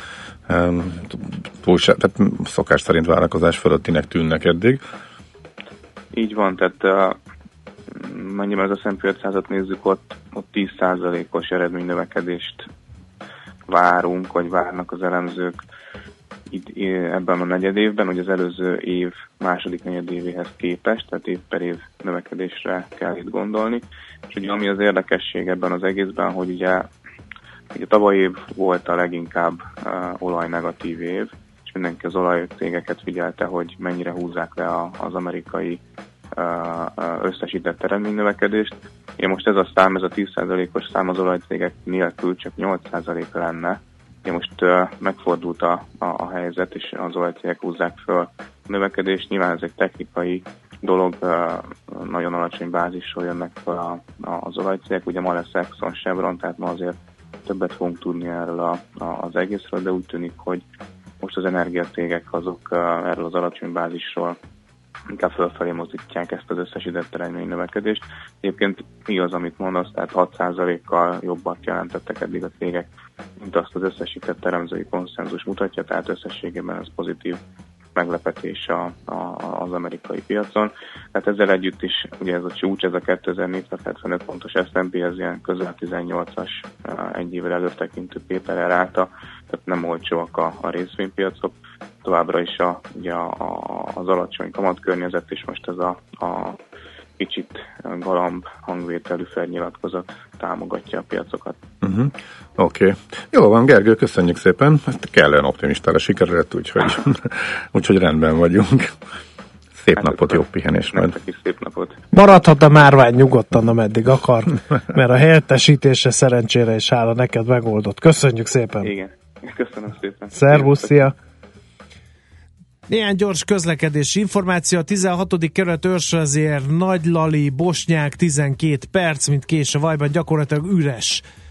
túl se, tehát szokás szerint várakozás fölöttinek tűnnek eddig. Így van, tehát uh, mennyiben az S&P 500-at nézzük, ott, ott 10%-os eredménynövekedést várunk, vagy várnak az elemzők itt, ebben a negyed évben, hogy az előző év második negyed évéhez képest, tehát év per év növekedésre kell itt gondolni. És ugye ami az érdekesség ebben az egészben, hogy ugye, ugye tavaly év volt a leginkább uh, olajnegatív év, és mindenki az olajcégeket figyelte, hogy mennyire húzzák le a, az amerikai összesített eredménynövekedést. Én most ez a szám, ez a 10%-os szám az olajcégek nélkül csak 8% lenne. Én most uh, megfordult a, a, a helyzet, és az olajcégek húzzák föl a növekedést. Nyilván ez egy technikai dolog, uh, nagyon alacsony bázisról jönnek fel a, a, az olajcégek. Ugye ma lesz Exxon Chevron, tehát ma azért többet fogunk tudni erről a, a, az egészről, de úgy tűnik, hogy most az energiacégek azok uh, erről az alacsony bázisról inkább fölfelé mozdítják ezt az összesített eredmény növekedést. Egyébként igaz, amit mondasz, tehát 6%-kal jobbat jelentettek eddig a cégek, mint azt az összesített teremzői konszenzus mutatja, tehát összességében ez pozitív meglepetés a, a, az amerikai piacon. Tehát ezzel együtt is ugye ez a csúcs, ez a 2475 pontos S&P, ez ilyen közel 18-as egy évvel előtt tekintő Péter ráta, tehát nem olcsóak a, a részvénypiacok. Továbbra is a, ugye a, a, az alacsony kamatkörnyezet, és most ez a, a kicsit galamb hangvételű felnyilatkozat támogatja a piacokat. Uh-huh. Oké. Okay. Jó van, Gergő, köszönjük szépen. Ezt kellően optimistára sikerült, úgyhogy, úgyhogy rendben vagyunk. Szép Hát napot, jó pihenés majd. Szép napot. Maradhat a márvány nyugodtan, ameddig akar, mert a helyettesítése szerencsére is hála neked megoldott. Köszönjük szépen! Igen. Köszönöm szépen. Szervusz, szia! Néhány gyors közlekedési információ. A 16. kerület őrsvezér Nagy Lali, Bosnyák 12 perc, mint kés a vajban, gyakorlatilag üres